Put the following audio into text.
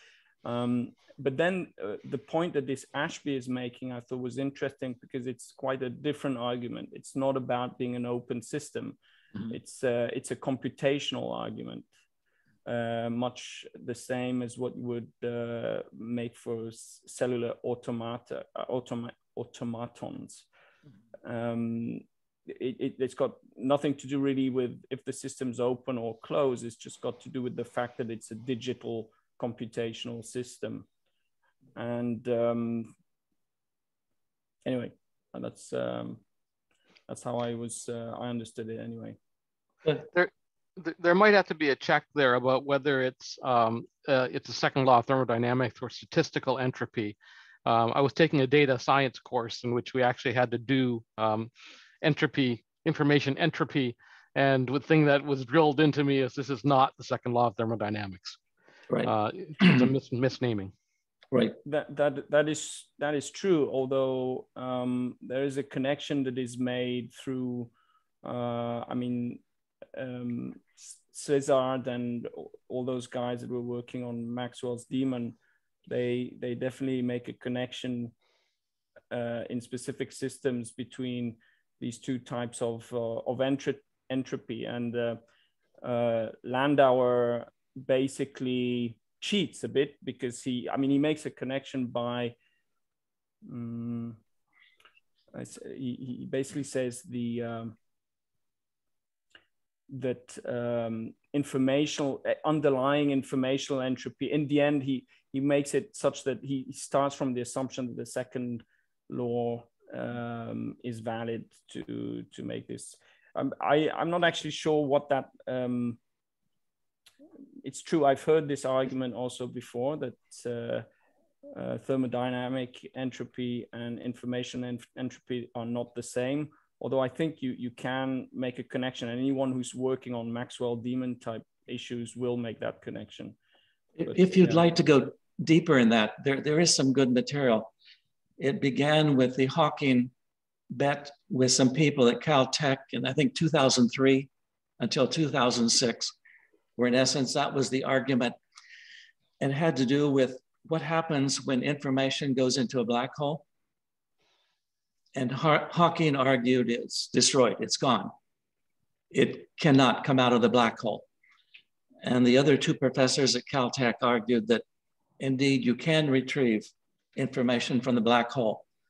um, but then uh, the point that this Ashby is making, I thought was interesting because it's quite a different argument. It's not about being an open system. Mm-hmm. It's uh, it's a computational argument, uh, much the same as what you would uh, make for cellular automata, uh, automa- automatons. Um, it, it, has got nothing to do really with if the system's open or closed. It's just got to do with the fact that it's a digital computational system. And um, anyway, that's um, that's how I was uh, I understood it anyway. There, there might have to be a check there about whether it's um, uh, it's a second law of thermodynamics or statistical entropy. Um, I was taking a data science course in which we actually had to do um, entropy, information entropy, and the thing that was drilled into me is this is not the second law of thermodynamics. Right. Uh, it's a mis- misnaming. Right. That that that is that is true. Although um, there is a connection that is made through, uh, I mean, um, Szilard and all those guys that were working on Maxwell's demon, they they definitely make a connection uh, in specific systems between these two types of uh, of entry, entropy and uh, uh, Landauer basically cheats a bit because he, I mean, he makes a connection by, um, he, he basically says the, um, that um, informational underlying informational entropy in the end he he makes it such that he starts from the assumption that the second law um, is valid to to make this. Um, I I'm not actually sure what that um, it's true. I've heard this argument also before that uh, uh, thermodynamic entropy and information ent- entropy are not the same. Although I think you you can make a connection, and anyone who's working on Maxwell demon type issues will make that connection. But, if you'd yeah. like to go deeper in that, there there is some good material. It began with the Hawking bet with some people at Caltech in I think 2003 until 2006 where in essence that was the argument and had to do with what happens when information goes into a black hole. And Hawking argued it's destroyed, it's gone. It cannot come out of the black hole. And the other two professors at Caltech argued that indeed you can retrieve information from the black hole.